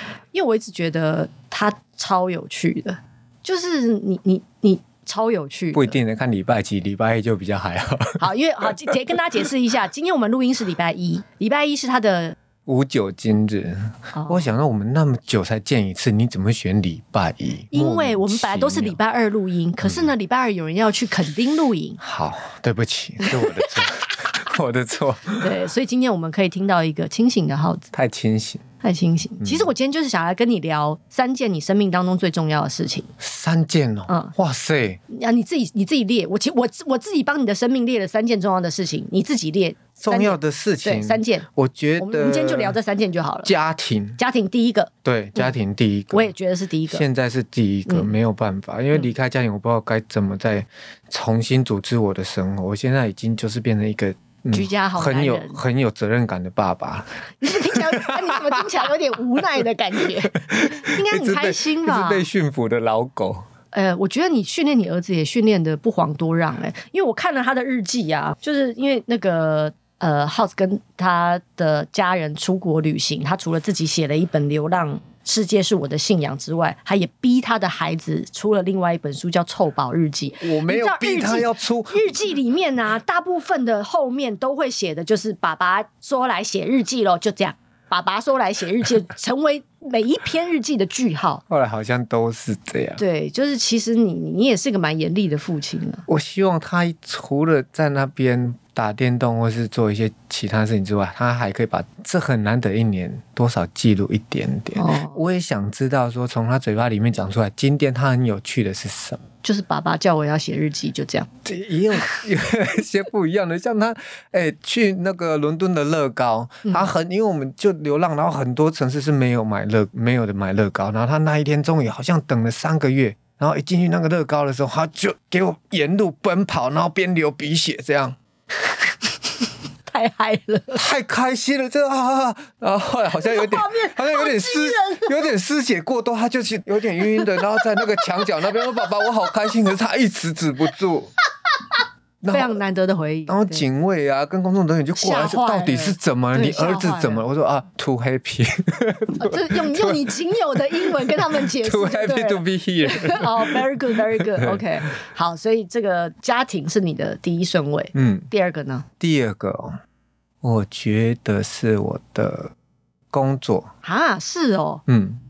因为我一直觉得他超有趣的，就是你你你超有趣的，不一定的，看礼拜几，礼拜一就比较还好。 好，因为好解解跟大家解释一下，今天我们录音是礼拜一，礼拜一是他的无酒精日，哦我想到我们那么久才见一次，你怎么会选礼拜一？因为我们本来都是礼莫名其妙。嗯拜二录音，可是呢，礼拜二有人要去垦丁露营，好，对不起，是我的 错，我的错，对，所以今天我们可以听到一个清醒的耗子，太清醒。太清醒。其嗯实我今天就是想来跟你聊三件你生命当中最重要的事情三件哦，嗯哇塞，啊，你自己你自己列，我其我我自己帮你的生命列了三件重要的事情，你自己列三重件要的事情，对三件，我觉我们得我们今天就聊这三件就好了。家庭，家庭第一个，对家庭第一个，我也觉得嗯是第一个。现在是第一个，没有办法，因为离开家庭，我不知道该怎么再重新组织我的生活。我现在已经就是变成一个、嗯居家好男很有人很有责任感的爸爸，你怎么听起来，哎你怎么听起来有点无奈的感 觉？应该一直很被开心啊一吧直？被驯服的老狗。呃，我觉得你训练你儿子也训练的不遑多让哎、因为我看了他的日记啊，就是因为那个呃，House 跟他的家人出国旅行，他除了自己写了一本《流浪世界是我的信仰》之外，他也逼他的孩子出了另外一本书叫《臭宝日记》。我没有逼他要出，日记里面啊，大部分的后面都会写的就是爸爸说来写日记咯，就这样。爸爸说来写日记，成为每一篇日记的句号。后来好像都是这样。对，就是其实你你你也是个蛮严厉的父亲啊。我希望他除了在那边打电动或是做一些其他事情之外，他还可以把这很难得一年多少记录一点点。哦，我也想知道说从他嘴巴里面讲出来，今天他很有趣的是什么。就是爸爸叫我要写日记，就这样。这也有有 一些不一样的，像他，哎、去那个伦敦的乐高，他很，因为我们就流浪，然后很多城市是没有买乐，没有的买乐高，然后他那一天终于好像等了三个月，然后一进去那个乐高的时候，他就给我沿路奔跑，然后边流鼻血，这样太嗨了，太开心了，这啊，啊然后后来好像有点，好像有点失，有点失血过多，他就是有点晕晕的，然后在那个墙角那边，我爸爸我好开心，可是他一直止不住。然非后常难得的回忆。然后对警卫啊，跟工作人员就过来，吓是坏了到底是怎么了？对你儿子怎么了？我说啊，too happy，too 哦就是 用用你仅有的英文跟他们解释就对 happy to 了。 be here。哦，very good，very good，OK，、好，所以这个家庭是你的第一顺位，嗯，第二个呢？第二个哦，我觉得是我的工作，啊，是哦，嗯，